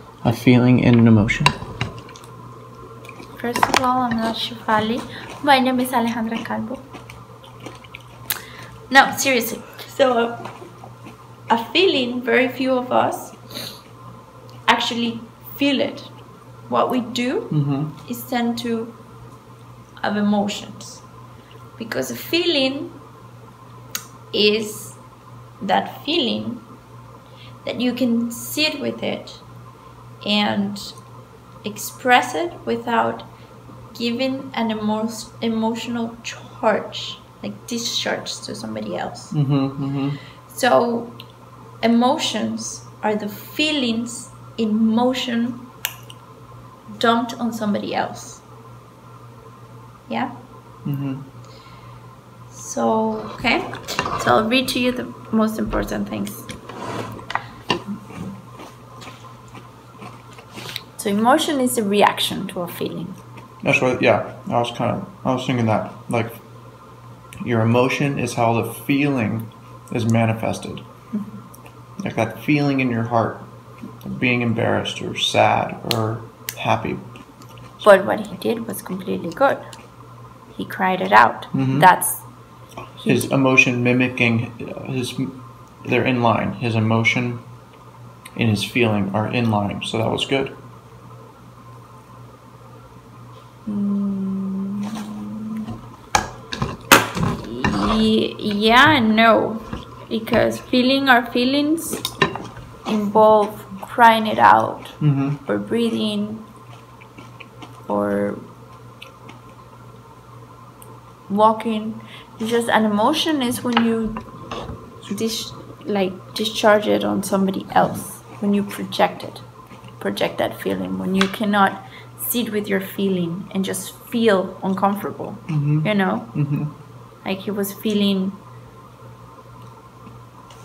a feeling and an emotion. First of all, I'm not Shefali. My name is Alejandra Calvo. No, seriously. So, uh, a feeling, very few of us actually feel it. What we do Mm-hmm. is tend to have emotions. Because a feeling is that feeling that you can sit with it and express it without giving an emo- emotional charge, like discharge to somebody else. Mm-hmm. Mm-hmm. So, emotions are the feelings in motion dumped on somebody else. Yeah? Mm-hmm. So, okay. So, I'll read to you the most important things. So, emotion is a reaction to a feeling. That's what. Yeah, I was kind of. I was thinking that like your emotion is how the feeling is manifested. Like that feeling in your heart, being embarrassed or sad or happy. But what he did was completely good. He cried it out. Mhm. That's His emotion mimicking uh, his. They're in line. His emotion and his feeling are in line. So that was good. Ye- yeah no because feeling our feelings involve crying it out Mm-hmm. or breathing or walking just an emotion is when you dis- like discharge it on somebody else when you project it project that feeling when you cannot sit with your feeling and just feel uncomfortable Mm-hmm. you know Mm-hmm. like he was feeling